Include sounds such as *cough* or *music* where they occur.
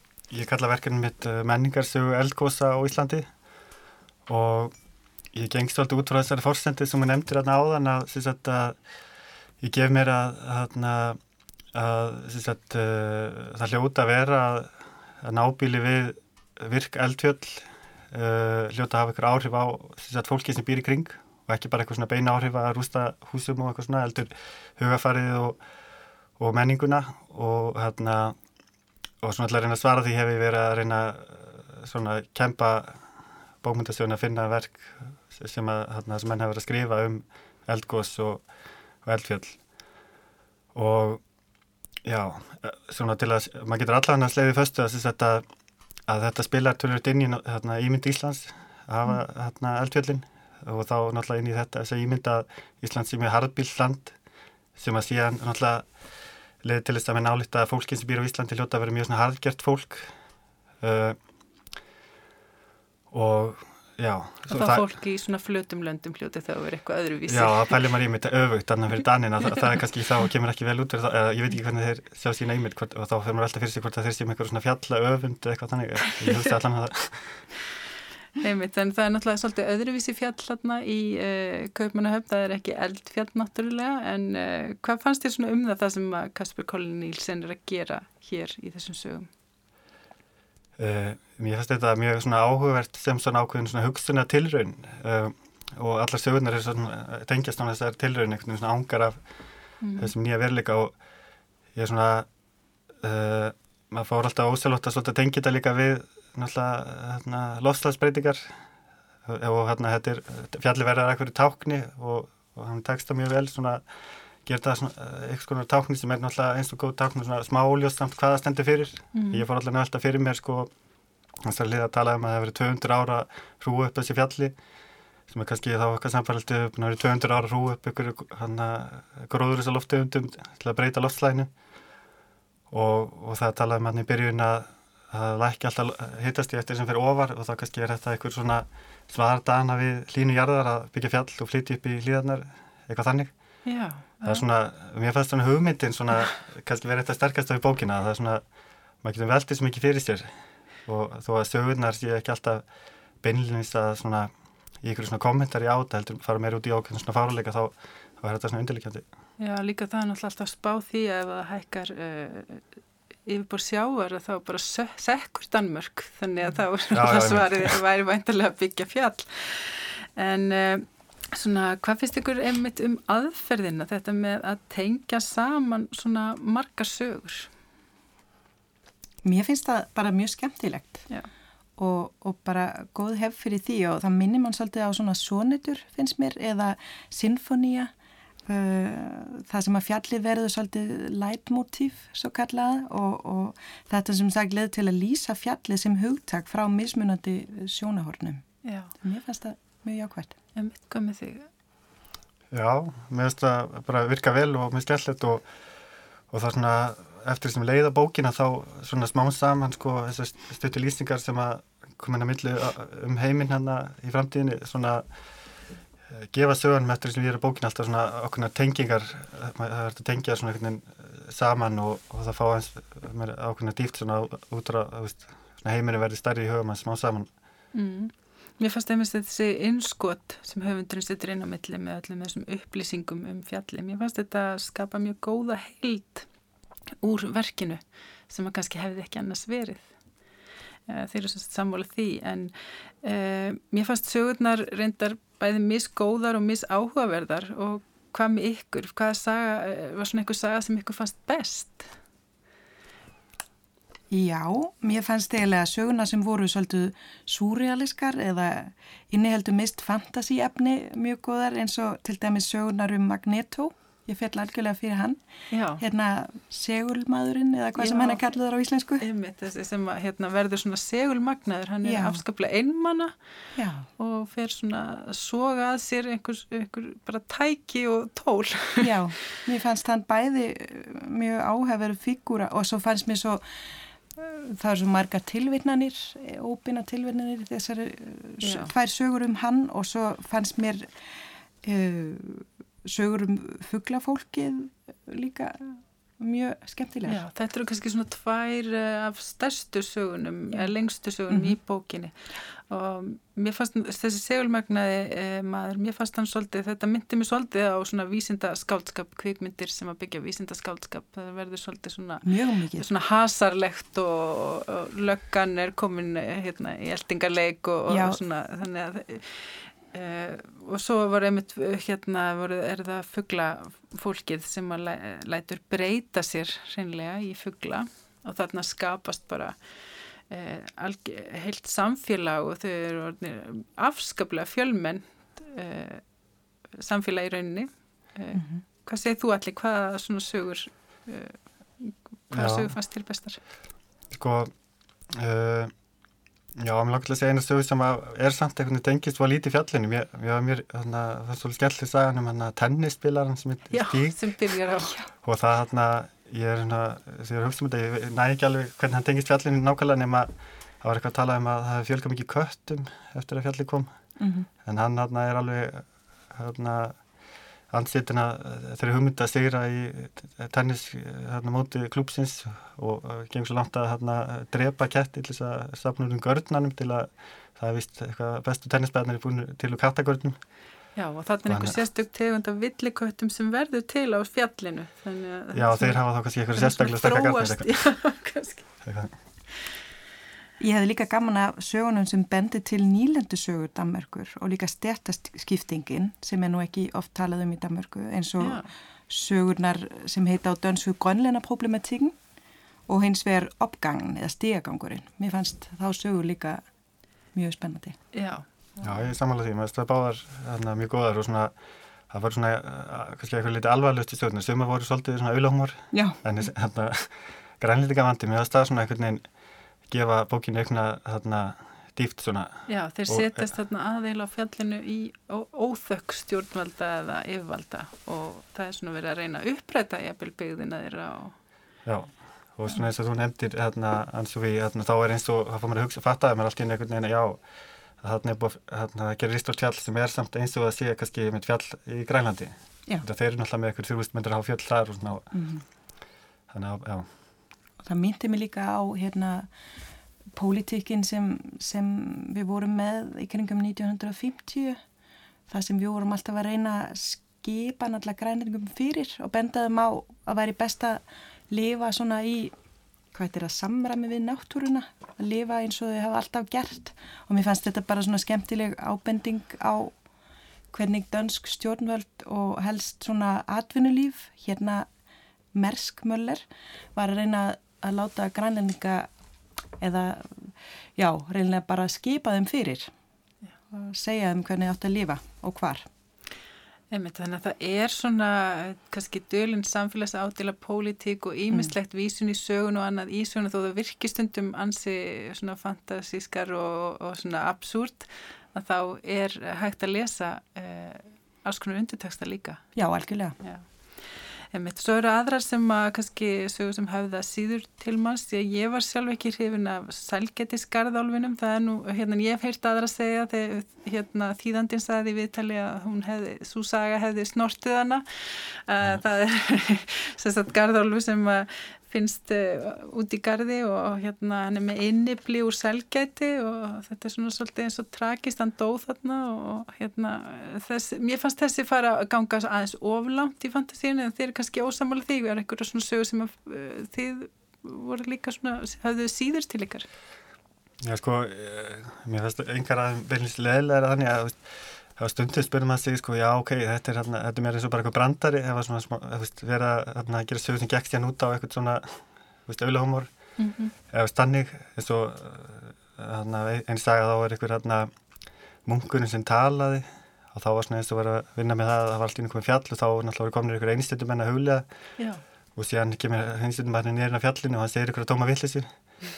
ég kalla verkefni mitt uh, menningarsögu eldgósa á Íslandi og ég gengst alltaf út frá þessari fórsendi sem hún nefndir hérna áðan að, sagt, að ég gef mér að, að, að uh, það hljóta að vera að nábíli við virk eldfjöll uh, hljóta að hafa ykkur áhrif á sagt, fólki sem býr í kring og ekki bara eitthvað svona beina áhrif að rústa húsum og eitthvað svona eldur hugafarið og, og menninguna og hérna og svona alltaf að reyna að svara því hef ég verið að reyna svona að kempa bókmyndasjónu að finna verk sem að þarna sem henn hefur verið að skrifa um eldgós og, og eldfjöll. Og já, svona til að maður getur allavega að sleiði fyrstu að, þetta, að þetta spilar tölvöld inn í þarna, ímynd Íslands að hafa mm. þarna, eldfjöllin. Og þá náttúrulega inn í þetta þess að ímynd að Íslands sé mjög harðbíl land sem að síðan náttúrulega leiði til þess að með nálita að fólkin sem býr á Íslandi hljóta að vera mjög svona harðgjört fólk. Uh, og Já, og þá það, fólk í svona flutum löndum hljóti þá er eitthvað öðruvísi. Já, það pælir maður í mig öfugt annar fyrir Danina. Það, *laughs* það er kannski þá og kemur ekki vel út það, ég veit ekki hvernig þeir sjá sína ímynd hvort, og þá fyrir maður alltaf fyrir sig hvort þeir séum eitthvað svona fjalla öfund eða eitthvað þannig. Ég hugsti *laughs* allan að það Einmitt, en það er náttúrulega svolítið öðruvísi fjall hérna í uh, Kaupmannahöfn, það er ekki eldfjall náttúrulega en uh, hvað fannst þér svona um það það sem Kasper Collin Nílsen er að gera hér í þessum sögum? Uh, mér finnst þetta mjög svona áhugavert sem svona ákveðin svona hugstuna tilraun uh, og allar sögurnar er svona tengjast á þessar tilraun einhvern veginn svona ángar af mm. þessum nýja verleika og ég er svona uh, maður fór alltaf óselótt að svona tengja þetta líka við náttúrulega hérna, lofslagsbreytingar og hérna þetta er fjalliverðar eitthvað tákni og, og hann teksta mjög vel svona gera það svona eh, eitthvað svona tákni sem er náttúrulega eins og góð tákni svona smá óljóst samt hvaða stendur fyrir. Mm. ég fór alltaf nefnilega fyrir mér sko þess að liða að tala um að það hefur verið 200 ára hrú upp þessi fjalli sem er kannski þá eitthvað samfældu það hefur verið 200 ára hrú upp ykkur hann að gróður þessar loftegundum til að breyta loftslæðinu og, og það talaði um hann í byrjun að það lækki alltaf hittast í eftir sem fyrir ofar og þá kannski er þetta eitthvað svona svardana við línu jarðar að byggja fjall og flytja upp í hlýðarnar eitthvað þannig. Já það er svona, mér fannst svona hugmyndin svona, kannski verið þetta sterkast á í bókina það er svona, maður getur veldið svo mikið fyrir sér. Og þó að sögurnar sé ekki alltaf beinlinist að svona, í ykkur svona kommentar í áta heldur fara meira út í ákveðin svona fáruleika þá, þá er þetta svona undirleikjandi Já, líka það er náttúrulega alltaf spá því að það hækkar uh, yfirbúr sjáar þá bara sekkur Danmörk. Þannig að þá já, já, svarið væri væntilega að byggja fjall. En uh, Svona, hvað finnst ykkur einmitt um aðferðina þetta með að tengja saman svona margar sögur? Mér finnst það bara mjög skemmtilegt og, og bara góð hef fyrir því og það minnir mann svolítið á svona sónitur finnst mér eða sinfonía uh, það sem að fjallið verður svolítið leitmotív svo kallað og, og þetta sem sagt leð til að lýsa fjallið sem hugtak frá mismunandi sjónahornum. Mér finnst það mjög jákvært. En mitt með þig? Já, mér finnst það bara virka vel og mér skellett og, og það er svona eftir sem leiða bókina þá svona smán saman sko þessar stöttu lýsingar sem að komin að milli um heiminn hérna í framtíðinni svona eh, gefa sögum eftir sem við erum bókin alltaf svona okkurna tengingar það er að tengja svona einhvern veginn saman og, og það fá eins okkurna dýft svona út á heiminu verði stærri í hugum að smá saman mm. Mér fannst einmitt þessi innskot sem höfundurinn setur inn á milli með öllum þessum upplýsingum um fjalli. Mér fannst þetta skapa mjög góða heild úr verkinu sem að kannski hefði ekki annars verið. Eh, þeir eru svona sammála því en uh, mér fannst sögurnar reyndar bæði misgóðar og misáhugaverðar og hvað með ykkur? Hvað saga, eh, var svona einhver saga sem ykkur fannst best? Já, mér fannst eiginlega söguna sem voru svolítið súrealiskar eða inniheldu mist fantasíefni mjög góðar eins og til dæmis sögunar um Magneto ég fell algjörlega fyrir hann Já. hérna segulmaðurinn eða hvað Já. sem hann er kalluður á íslensku Einmitt, þessi sem að, hérna, verður svona segulmagnaður, hann er afskaplega einmanna Já, og fer svona að soga að sér einhver, einhver bara tæki og tól. já, mér fannst hann bæði uh, mjög áhefur fígúra og svo fannst mér svo það er svo margar tilvittnanir óbina tilvittnanir þessari s- Já. tvær sögur um hann og svo fannst mér uh, sögur um fuglafólkið líka mjög skemmtilegar. Já, þetta eru kannski svona tvær eh, af stærstu sögunum, eða lengstu sögunum í bókinni. Og mér fannst þessi segulmagnaði eh, maður, mér fannst hann svolítið, þetta myndi mér svolítið á svona vísinda skáldskap, kvikmyndir sem að byggja vísinda skáldskap, það verður svolítið svona mjög mikið. svona hasarlegt og, og löggan er komin eh, hérna í eldingarleik og, Já. og svona þannig að Uh, og svo var einmitt uh, hérna voru, er það fuggla fólkið sem að læ, lætur breyta sér hreinlega í fuggla og þarna skapast bara uh, alg, heilt samfélag og þau eru afskaplega fjölmenn uh, samfélag í rauninni uh, hvað segir þú allir, hvaða svona sögur uh, hvaða Já. sögur fannst til bestar? Sko, uh, já, mér langt til að segja eina sögu sem að er samt einhvern veginn tengist var lítið fjallinu. Mér, mér var mér, þarna, það er svolítið skemmtileg sagan um hann að tennisspilaran sem er Já, stíg sem byrjar á og það þarna, ég er hérna, þegar ég hugsa um þetta, ég næ ekki alveg hvernig hann tengist fjallinu nákvæmlega nema það var eitthvað að tala um að það fjölga mikið köttum eftir að fjalli kom Mhm. en hann þarna er alveg hérna ansýtina þeirri hugmynda að sigra í tennis hérna móti klúpsins og gengur svo langt að hérna drepa ketti til þess að safna um görnanum til að það er vist eitthvað bestu tennisbæðnir er búin til úr kattagörnum Já, og þannig er einhver sérstök tegund af villiköttum sem verður til á fjallinu. Já, þeir hafa þá kannski eitthvað sérstaklega stakka þróast, garnir *laughs* já, kannski. Ég hefði líka gaman af sögunum sem bendi til nýlendu sögur Danmerkur og líka stjættaskiptingin sem er nú ekki oft talað um í Danmörku eins og Já. sögurnar sem heita á dönsku grønlena problematikken og hins vegar opgangen eða stíagangurinn. Mér fannst þá sögur líka mjög spennandi. Já, Já, ég samanlega því, maður stöða báðar hérna, mjög góðar og svona það var svona uh, kannski eitthvað litið alvarlust í stjórnir sem voru svolítið svona auðlahumor Já, en þessi, hérna, grænlítika vandi mér að stað svona einhvern veginn gefa bókinu eitthvað hérna dýft svona já, þeir setjast þarna aðeil á fjallinu í óþökk stjórnvalda eða yfirvalda og það er svona verið að reyna að uppræta jafnvel byggðina þeirra og já, og svona eins og þú nefndir hérna, eins og við, hérna, þá er eins og það fór mér að hugsa, fattaði mér allt í einu einhvern veginn að já, að þarna er búið að gera ristórt fjall sem er samt eins og að sé kannski með fjall í Grænlandi Já. þetta þeir eru náttúrulega með eitthvað þrjúvist myndir að hafa fjall þar og svona, Mhm. þannig að, já það myndi mig líka á hérna pólitíkin sem, sem við vorum með í kringum 1950 það sem við vorum alltaf að reyna að skipa náttúrulega græningum fyrir og bendaðum á að væri best að lifa svona í hvað heitir það, samræmi við náttúruna að lifa eins og þau hafa alltaf gert. Og mér fannst þetta bara svona skemmtileg ábending á hvernig dönsk stjórnvöld og helst svona atvinnulíf hérna Mersk Möller var að reyna að láta grænlendinga eða já, reynilega bara að skipa þeim fyrir og segja þeim hvernig átt að lifa og hvar. Einmitt, þannig að það er svona eh, kannski dölinn samfélags ádela pólitík og ímislegt vísun í sögun og annað í sögun þó það virkir stundum ansi svona fantasískar og, og svona absúrt að þá er hægt að lesa eh, alls konar undirteksta líka. Já, algjörlega. Já. Einmitt, svo eru aðrar sem að kannski sögur sem hafða síður til manns því að ég var sjálf ekki hrifin af sælgetis garðálfinum, það er nú hérna ég hef heyrt aðra að segja þegar hérna þýðandinn sagði í viðtali að hún hefði, svo saga hefði snortið hana. Það er *laughs* sem sagt garðálfu sem að finnst uh, út í gardi og hérna hann er með innibli úr selgæti og þetta er svona svolítið eins og tragist, hann dóð þarna og hérna þess, mér fannst þessi fara að ganga aðeins oflánt í fantasíinu en þeir eru kannski ósamála því, við erum einhverja svona sögur sem að, uh, þið voru líka svona, hafðu síður til ykkar? Já, sko, eh, mér finnst einhver að veilins leðilega þannig að þá stundum spyrum að sig, sko, já, ok, þetta er, hérna, þetta er mér eins og bara eitthvað brandari ef að svona, smá, þú veist, vera hérna, að gera sögur sem gekk hérna út á eitthvað svona, þú veist, auðlahumor, mm -hmm. eða stannig, eins og, hérna, einn saga þá er eitthvað, hérna, munkurinn sem talaði og þá var svona eins og verið að vinna með það að það var alltaf einhverjum fjall og þá náttúrulega voru komin einhverju einstöndum enn að huglega og síðan kemur einstöndum hann nýrinn af fjallinu og hann segir einhverju tóma villisir